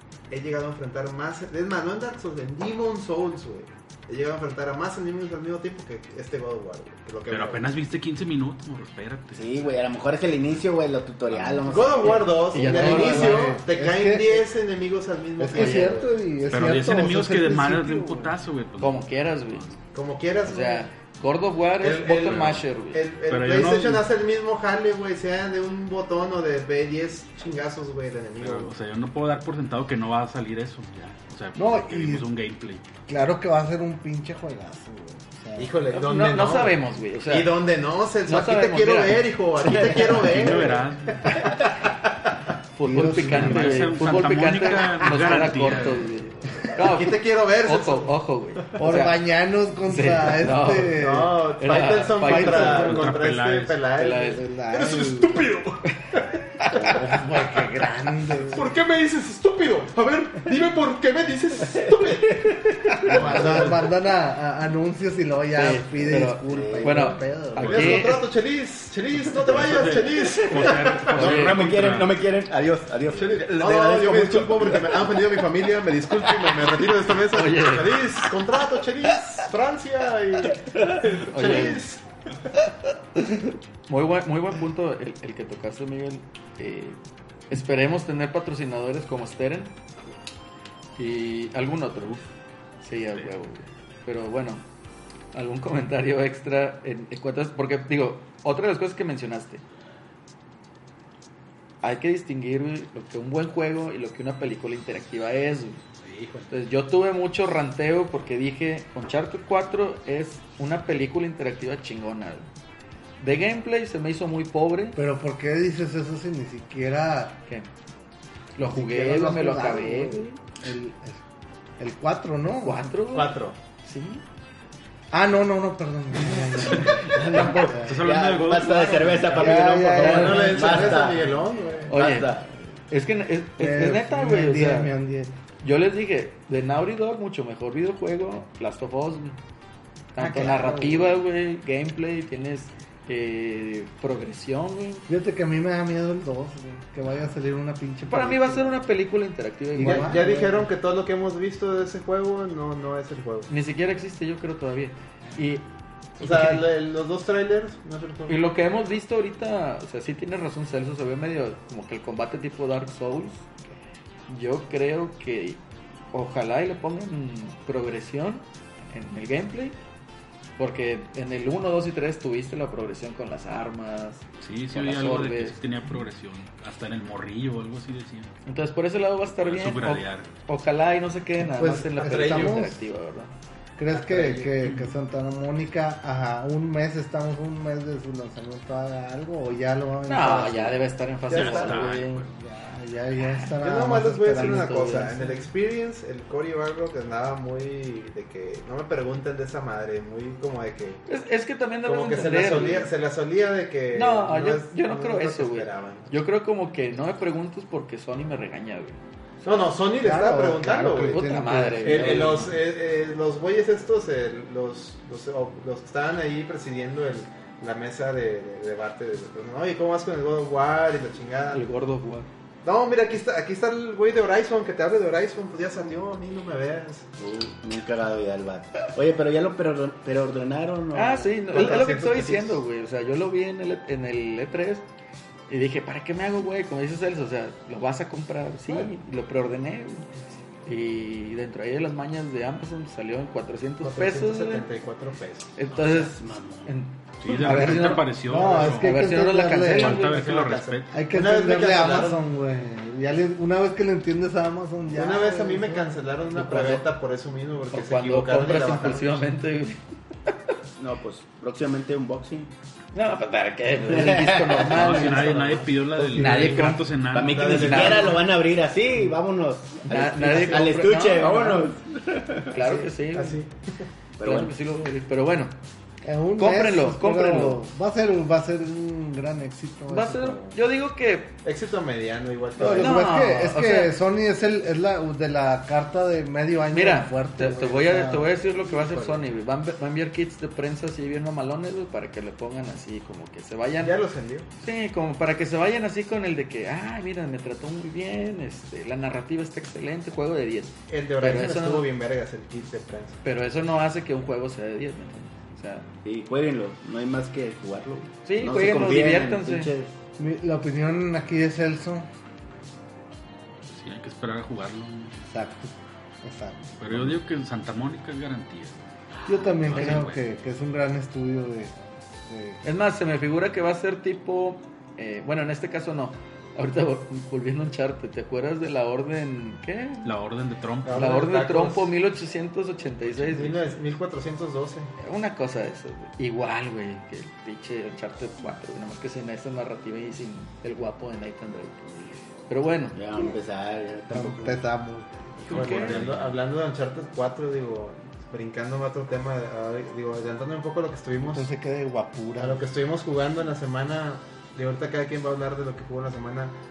he llegado a enfrentar más. Es más, no en Dark Souls, en Demon Souls, güey. He llegado a enfrentar a más enemigos al mismo tiempo que este God of War, güey, por lo que Pero veo. apenas viste 15 minutos, morro, espérate. Sí, güey, a lo mejor es el inicio, güey, lo tutorial. vamos a- God of War 2, Y ya en no, el no, inicio, no, no. te Es caen que- 10 enemigos al mismo Es que es tiempo. cierto güey. y es Pero cierto. 10 enemigos o sea, que es el demandan de un principio, putazo, güey. pues, Como quieras, güey. Como quieras, O güey. sea, God of War es El- button el- masher, güey. El, el Pero yo PlayStation no- hace el mismo jale, güey, sea de un botón o de de 10 chingazos, güey, de enemigo. pero, güey. o sea, yo no puedo dar por sentado que no va a salir eso. Ya. O sea, No, porque y- vimos un gameplay. güey. Claro que va a ser un pinche juegazo, güey. O sea, Híjole, No, ¿dónde no sabemos, güey. O sea, y donde no, Celso, no aquí te sabemos, quiero mira. ver, hijo, aquí te quiero Aquí me ver. verás. fútbol Dios picante, mío. güey. Santa Fútbol picante Mónica no nos queda garantía, cortos, güey. güey. No, Aquí te quiero ver, ojo, Celso. ojo, güey. O sea, Orbañanos contra sí, no, este. No, Era- Faitelson Faitelson contra, contra contra este Peláez. Peláez. Peláez. Eres un estúpido. Güey, qué grande, güey. ¿Por qué me dices estúpido? A ver, dime por qué me dices estúpido. Mandan, mandan a, a anuncios y luego ya Sí, pide pero- disculpa. y bueno, todo el pedo, güey. aquí- Mira su contrato, Chelis. Chelis, no te vayas, Chelis. O sea, o sea, Oye, No contra- me quieren, no me quieren. Adiós, adiós. Te No, agradezco yo me mucho. disculpo porque me han ofendido mi familia, me disculpo y me, me retiro de esta mesa. Oye. Chelis, contrato, Chelis, Francia y... Chelis. Muy buen, muy buen punto el, el que tocaste, Miguel. Eh, esperemos tener patrocinadores como Steren y algún otro. Sí, a huevo, güey. Pero bueno, algún comentario extra en, en cuanto a- Porque, digo, otra de las cosas que mencionaste. Hay que distinguir güey, lo que un buen juego y lo que una película interactiva es. güey. Entonces, yo tuve mucho ranteo porque dije, Uncharted 4 es una película interactiva chingona. güey. De gameplay se me hizo muy pobre. Pero ¿por qué dices eso si ni siquiera. ¿Qué? Lo ni jugué, siquiera güey, has me lo jugado, acabé. güey? El, el 4, ¿no? ¿Cuatro? güey? Cuatro. Sí. Ah, no, no, no, perdón. Ya, ya, ya. Estás Ya, hablando de God of basta de War. cerveza, papi. Ya, no, por ya, favor, ya, No le eches cerveza a basta. Miguelón, güey. Oye, Basta. es que es, es- Eh, es neta, me güey. o hundí, sea, me hundí. yo les dije, de Naughty Dog, mucho mejor videojuego, Last of Us. güey. Tanto narrativa, Ah, güey, gameplay, tienes eh, progresión, güey. Fíjate que a mí me da miedo el 2, güey, que vaya a salir una pinche. Para mí va a ser una película interactiva Y igual. va- Ya, ya dijeron que todo lo que hemos visto de ese juego no, no es el juego. Ni siquiera existe, yo creo, todavía. Y, O sea, le- los dos trailers no es el juego. y lo que hemos visto ahorita, o sea, sí tienes razón, Celso, se ve medio como que el combate tipo Dark Souls. Yo creo que ojalá y le pongan progresión en el gameplay. Porque en el 1, 2 y 3 tuviste la progresión con las armas, Sí, sí, Con oí las algo de que orbes. sí tenía progresión. Hasta en el morrillo o algo así decían. Entonces por ese lado va a estar Por bien. eso gradear. O- ojalá y no se quede nada Pues, más en la hasta película estamos- interactiva, ¿verdad? ¿Crees que, que, que Santa Mónica, ajá, un mes, estamos un mes de su lanzamiento, haga algo o ya lo va a No, ya debe estar en fase Ya de está, desarrollo. güey. Ya, ya, ya está. Yo nada nada más les voy a decir esperando una todo cosa. eso. En el Experience, el Cory Barrock andaba muy de que no me pregunten de esa madre, muy como de que. Es, es que también debes Como que se entender. la solía, güey. se la solía de que. No, yo- es- yo no creo es lo eso, que güey. esperaban. Yo creo como que no me preguntes porque Sony me regaña, güey. No, no, Sony le Claro, estaba preguntando, claro que güey. tienen Puta que- madre. El- güey. el- los, eh, eh, los güeyes estos, el- los, los, o- los que estaban ahí presidiendo el- la mesa de, de debate, de, oye, ¿cómo vas con el God of War y la chingada? El gordo güey. No, mira, aquí está, aquí está el güey de Horizon, que te hable de Horizon, pues ya salió, a mí no me veas. Uh, Muy cagado ya el vato. Oye, pero ya lo pero, pero ordenaron. Ah, sí, no, Con es, es lo que te estoy 400 diciendo, güey. O sea, yo lo vi en el, en el E3 y dije, ¿para qué me hago, güey? Como dices, Celso, o sea, lo vas a comprar. Sí, lo preordené, güey. Y dentro ahí de las mañas de Amazon salió en 400 pesos, güey. 474 pesos. Entonces, en- Sí, de A ver, repente si no- apareció. no, pero es que- a ver si ahora la entenderle. cancelan, Falta güey. ver que lo respete. Hay que Una vez me entenderle a cancelaron. Amazon, güey. Ya le- Una vez que le entiendes a Amazon, ya. una vez a mí güey, me ¿no? cancelaron O una cuando- preventa por eso mismo, O porque se cuando equivocaron y la compras bajaron. impulsivamente, güey. No, pues próximamente unboxing. No, pues, ¿para qué? Es el disco normal. No, si güey. nadie, nadie pidió la Nadie del nadie com- canto Para mí que la ni de- siquiera lo van a abrir así, vámonos. Al, Na- estu- nadie al compra- no, estuche, no. vámonos. Claro que sí, güey. Así. Claro Pero bueno. que sí lo voy a abrir, Pero bueno, En un Cómprenlo, mes, cómprenlo. pero Va a ser, un- va a ser un gran éxito. va a ese ser. juego. Yo digo que Éxito mediano, igual que No, lo Horizon. que pasa es que, es o que sea- Sony es, el, es la de la carta de medio año Mira, fuerte. te, te voy güey, o a, sea, te voy a decir lo que va a hacer Sony. güey. Van, va a enviar kits de prensa así bien mamalones, güey, para que le pongan así, como que se vayan. Ya los envió. Sí, como para que se vayan así con el de que, ay, mira, me trató muy bien, este, la narrativa está excelente, juego de 10. El de Pero Horizon eso no- estuvo bien vergas, el kit de prensa. Pero eso no hace que un juego sea de 10, ¿me entiendes? O sea, Y jueguenlo, no hay más que jugarlo. Sí, no se jueguenlo, confíen en el diviértanse. pinche- mi- la opinión aquí de Celso. Sí, hay que esperar a jugarlo. Exacto. Exacto. Pero yo digo que en Santa Mónica es garantía. Yo también No sé, creo güey. que, que es un gran estudio de. de- es más, se me figura que va a ser tipo, eh, bueno, en este caso no. Ahorita vol- volviendo a Uncharted, ¿te acuerdas de la orden, qué? La orden de Trump. La La orden de Tacos. Trompo 1886. güey. 1412. Una cosa de eso, Igual, güey, que el pinche Uncharted 4, güey, nada más que sin esa narrativa y sin el guapo de Nathan Drake. Pero bueno, Ya va a empezar, ya tampoco. Empezamos. ¿con Bueno, qué? hablando, hablando de Uncharted 4, digo, brincando a otro tema, a- digo, adelantándome un poco a lo que estuvimos, Entonces quede a guapura. lo que estuvimos jugando en la semana, de ahorita cada quien va a hablar de lo que jugó en la semana.